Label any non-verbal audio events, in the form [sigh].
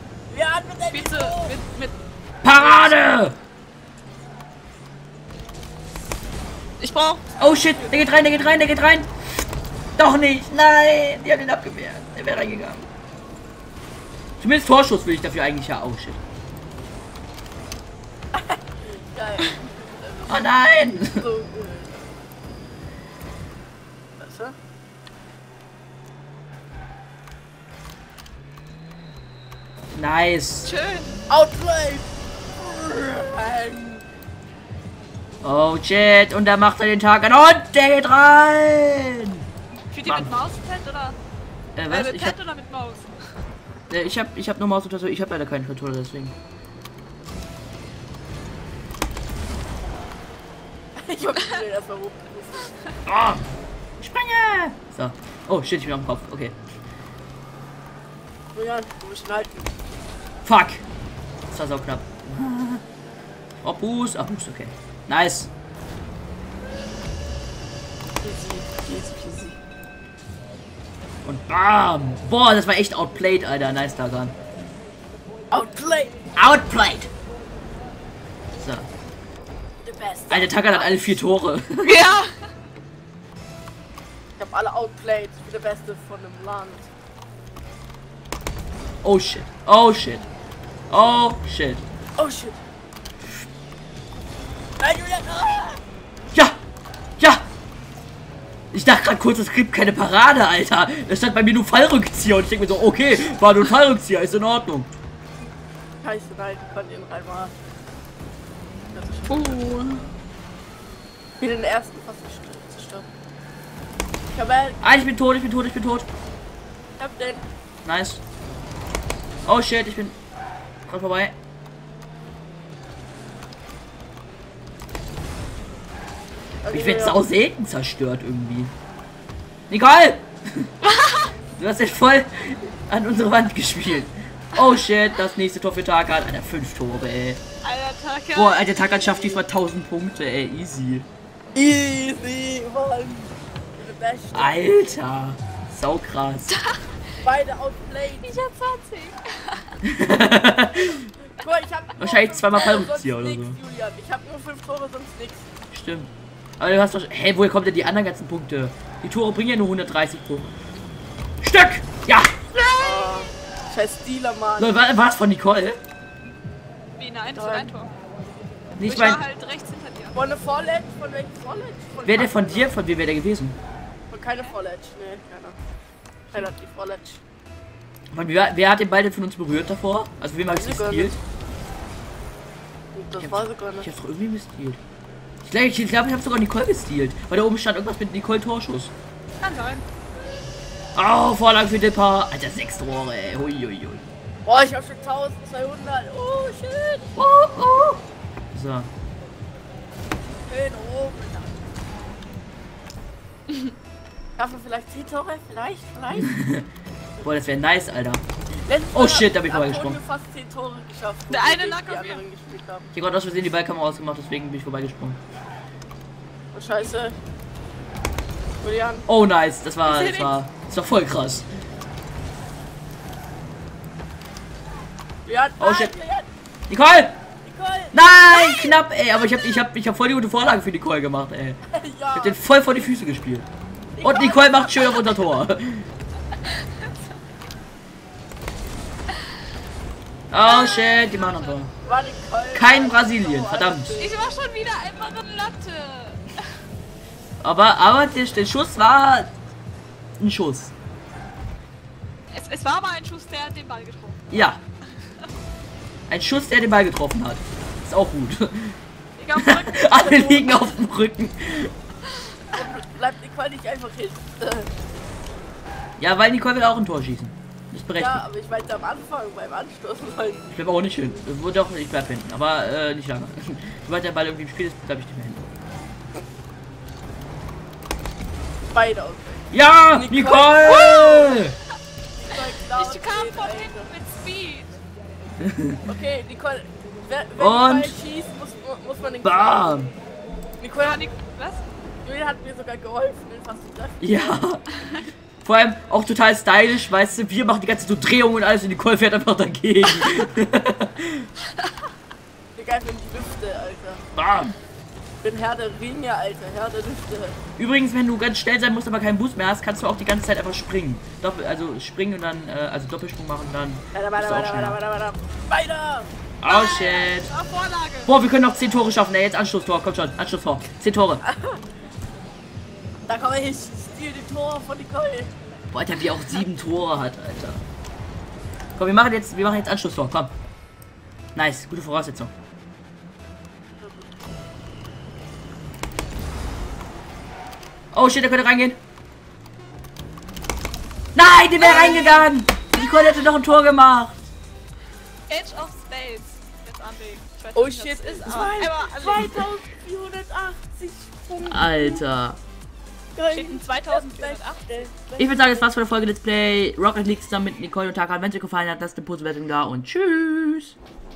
Ja, mit du mit, mit. Parade! Ich brauch. Oh shit, der geht rein, der geht rein, der geht rein. Doch nicht, nein, die haben ihn abgewehrt. Der wäre reingegangen. Zumindest Torschuss will ich dafür eigentlich ja. Oh shit. Oh nein! So, äh. Du? Nice. Schön. Outplay! Oh shit, und da macht er den Tag an und der geht rein! Spielt ihr Mann. mit Mauspad oder? Äh, Äh, was? mit Ich Pad hab, oder mit Maus? Äh, ich hab, ich hab nur Maus und Tastatur, ich hab leider keinen Controller, deswegen. [laughs] ich hab den erstmal hochgerufen. Oh, [laughs] springe! So. Oh shit, ich bin am Kopf, okay. Julian, du musst halten. Fuck! Das war so knapp. [laughs] Oh, Boost. Ah, Boost, okay. Nice. Easy, easy, easy. Und bam! Boah, das war echt outplayed, Alter. Nice, Dagan. Outplay! Outplayed! So. The best. Alter, Tagan hat alle vier Tore. [laughs] Ja! Ich hab alle outplayed. Ich bin der Beste von dem Land. Oh shit. Oh shit. Oh shit. Oh shit. Nein, Julian! Ah! Ja! Ja! Ich dachte gerade kurz, es gibt keine Parade, Alter. Da stand bei mir nur Fallrückzieher und ich denke mir so, okay, war nur ein Fallrückzieher, ist in Ordnung. Scheiße, nein, ich konnte ihn reinmachen. Das ist Oh. Bin den ersten fast zerstört. Ich hab, äh, Ah, ich bin tot, ich bin tot, ich bin tot. ich hab den. Nice. Oh shit, ich bin gerade vorbei. Ich werde sau selten zerstört irgendwie. Nicole! [laughs] du hast jetzt voll an unsere Wand gespielt. Oh shit, das nächste Tor für Tagan. Alter, fünf Tore, ey. Alter, Taka. Boah, Alter, Tagan schafft diesmal 1000 Punkte, ey. Easy. Easy, Mann. Alter. Sau krass. [laughs] Beide outplayed. Ich hab 20. [laughs] Guck ich hab Wahrscheinlich zweimal Fallrückzieher oder nix, Julian. Ich hab nur fünf Tore, sonst nix. Stimmt. Aber du hast doch. Hey, woher kommt denn die anderen ganzen Punkte? Die Tore bringen ja nur 130 Punkte. Stück! Ja! Oh, scheiß Dealer, Mann. Lol, war, war's von Nicole? Wie nein, für Nein. ein Tor. Nee, Ich, ich mein, war halt rechts hinter dir. Von der Vorledge? Von welchem Vorledge? Von wer der von dir? Von wem wäre der gewesen? Von keine Vorledge, nee, keiner. Keiner hat die Vorledge. Mann, wer, wer hat den Ball denn von uns berührt davor? Also wem habe ich ich gar gestealt? Und das Ich war hab, sogar ich nicht. hab's doch irgendwie gestealt. Ich glaube, ich, glaub, ich habe sogar Nicole gestealt. Weil da oben stand irgendwas mit Nicole Torschuss. Kann sein. Oh, Vorlage für Dipper. Alter, sechs Tore, ey. Hui, hui, hui. Boah, ich hab schon 1200. Oh, shit. Oh, oh. So. Schön oben. Schaffen vielleicht 10 Tore? Vielleicht, vielleicht? [laughs] Boah, das wäre nice, Alter. Letztes Oh, shit, da bin ich vorbeigesprungen. Antonio fast 10 Tore geschafft. Der eine lag die auf mir. anderen gespielt haben. Ich habe gerade aus Versehen die Ballkamera ausgemacht, deswegen bin ich vorbeigesprungen. Oh, scheiße. Julian, Oh, nice. Das war, Ich das war, das war voll krass. Julian, Oh, nein, shit. Julian, Nicole! Nicole. Nein, knapp, ey. Aber ich habe ich hab, ich hab voll die gute Vorlage für Nicole gemacht, ey. [laughs] Ich ja. hab den voll vor die Füße gespielt. Und Nicole macht schön auf unser Tor. [laughs] [laughs] Oh shit, die machen Nicole. Kein Brasilien, verdammt. Ich war schon wieder einfach in Latte. Aber, aber der, der Schuss war ein Schuss. Es, es war aber ein Schuss, der hat den Ball getroffen. Ja. Ein Schuss, der den Ball getroffen hat. Ist auch gut. [laughs] Alle liegen auf dem Rücken. Bleibt Nicole nicht einfach hin. Ja, weil Nicole will auch ein Tor schießen. Ist berechtigt. Ja, aber ich meinte am Anfang beim Anstoßen wollen. Ich bleib auch nicht hin. Äh, Doch, ich bleib hinten. Aber äh, nicht lange. [laughs] Sobald der Ball irgendwie im Spiel ist, bleib ich nicht mehr hinten. Beide aus. Ja, Nicole. Nicole! Ich kam von hinten mit Speed. [laughs] Okay, Nicole. Wer, wenn Und- Nicole schießt, muss, muss man den Bam! Nicole hat, was? Julian hat mir sogar geholfen, den fast zu treffen. Ja. [laughs] Vor allem auch total stylisch, weißt du, wir machen die ganze so Drehungen und alles und Nicole fährt einfach dagegen. [laughs] Greifen in die Lüfte, Alter. Bam! Ich bin Herr der Ringe, Alter. Herr der Lüfte. Übrigens, wenn du ganz schnell sein musst, aber keinen Boost mehr hast, kannst du auch die ganze Zeit einfach springen. Doppel, also springen und dann, äh, also Doppelsprung machen und dann. Weiter, weiter, weiter, weiter, weiter, weiter. Weiter! Oh shit. Ah, Vorlage. Boah, wir können noch 10 Tore schaffen. Ey, jetzt Anschlusstor. Kommt schon. Anschlusstor. 10 Tore. [laughs] Da komme ich. Steal die Tor von Nicole. Boah, Alter, wie auch 7 Tore hat, Alter. Komm, wir machen jetzt, wir machen jetzt Anschlusstor. Komm. Nice. Gute Voraussetzung. Oh shit, der könnte reingehen. Nein, der wäre reingegangen. Nicole hätte noch ein Tor gemacht. Edge of Space. Jetzt anlegen. Oh shit, ist das aber einmal anlegen. 2480 Punkte. Alter. 2480. Ich würde sagen, das war's für der Folge Let's Play Rocket League zusammen mit Nicole und Taka. Wenn es euch gefallen hat, lasst eine Pose da und tschüss.